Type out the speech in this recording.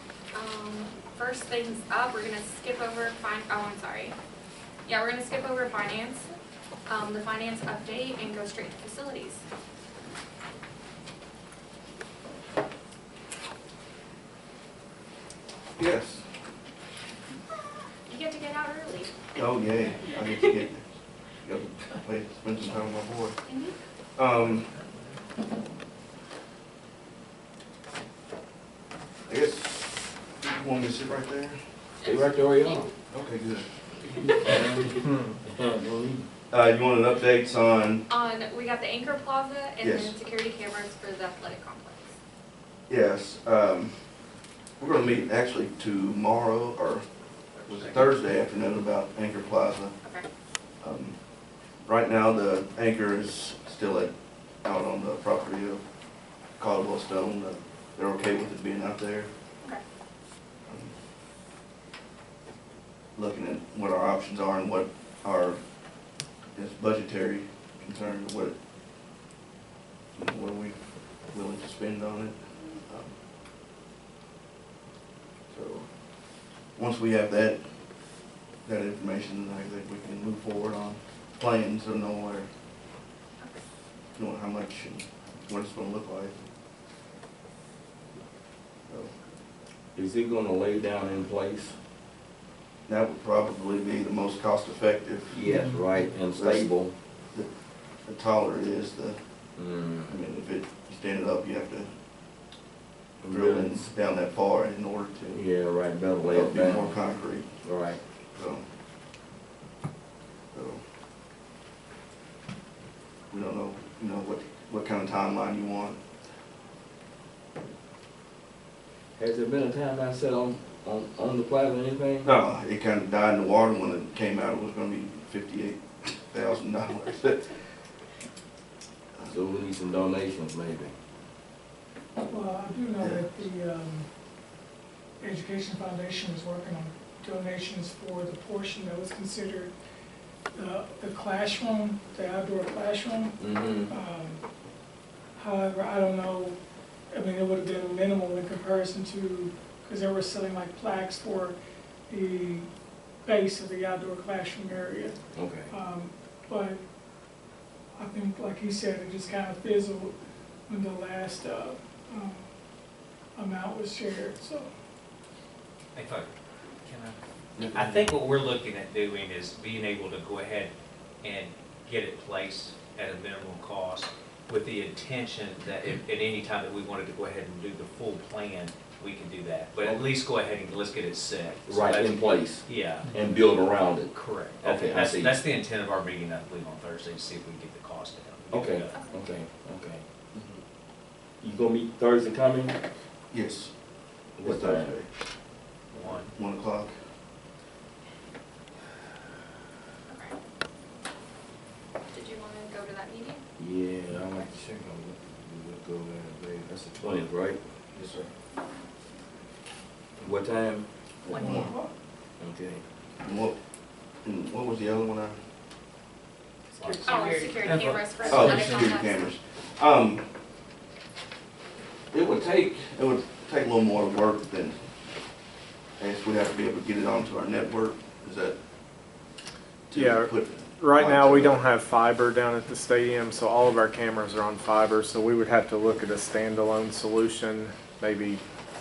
Um, first things up, we're gonna skip over fin- oh, I'm sorry. Yeah, we're gonna skip over finance, um, the finance update and go straight to facilities. Yes. You get to get out early. Oh, yay. I get to get, go play, spend some time with my boy. Mhm. Um, I guess, you want me to sit right there? Stay right there where you are. Okay, good. Hmm. Uh, you wanted updates on, On, we got the Anchor Plaza and Yes. then security cameras for the athletic complex. yes, um, we're gonna meet actually tomorrow, or was it Thursday afternoon about Anchor Plaza. Okay. Um, Right now, the anchor is still at, out on the property of Caldwell Stone. Uh, They're okay with it being out there. Okay. Um, Looking at what our options are and what our, is budgetary concern, what, it- you know, what are we willing to spend on it? Um, So, once we have that that information, I think we can move forward on plans or know where, knowing how much and what it's gonna look like. So, Is it gonna lay down in place? That would probably be the most cost effective. Yes, right, and stable. The taller it is, the, Mm, I mean, if it, you stand it up, you have to drill Really? in down that far in order to, Yeah, right, better lay it'll it be more down. concrete, Right. so. So. We don't know, you know, what, what kind of timeline you want. Has there been a time I sat on, on, on the plaza or anything? No, Uh, it kind of died in the water when it came out, it was gonna be fifty-eight thousand dollars. So we need some donations maybe. Well, I do know that the um, Education Foundation is working on donations for the portion that was considered uh, the classroom, the outdoor classroom. Mm-hmm. Um, However, I don't know, I mean, it would have been minimal in comparison to, because they were selling like plaques for the base of the outdoor classroom area. Okay. Um, But I think, like he said, it just kind of fizzled when the last uh, um, amount was shared, so. Hey, folks, can I? I think what we're looking at doing is being able to go ahead and get it placed at a minimum cost with the intention that if, at any time that we wanted to go ahead and do the full plan, we can do that. But at least go ahead and let's get it set. So Right, that's- in place Yeah, and build around it. correct. Okay, I That's, see. that's the intent of our meeting, I believe, on Thursday, to see if we can get the cost down. Okay, okay, okay. You gonna meet Thursday coming? Mm-hmm. Yes. What It's time? Thursday, One. One o'clock. Okay. Did you wanna go to that meeting? Yeah, I like to check on what, what go there, babe. That's the twentieth, right? Yes, sir. What time? One Yeah. day. Okay. And what, and what was the other one I? Oh, security Security. cameras for Oh, the athletic security complex. cameras. Um, it would take, it would take a little more work than, I guess we'd have to be able to get it onto our network, is that? to Yeah. put Right now, we lights on? don't have fiber down at the stadium, so all of our cameras are on fiber, so we would have to look at a standalone solution, maybe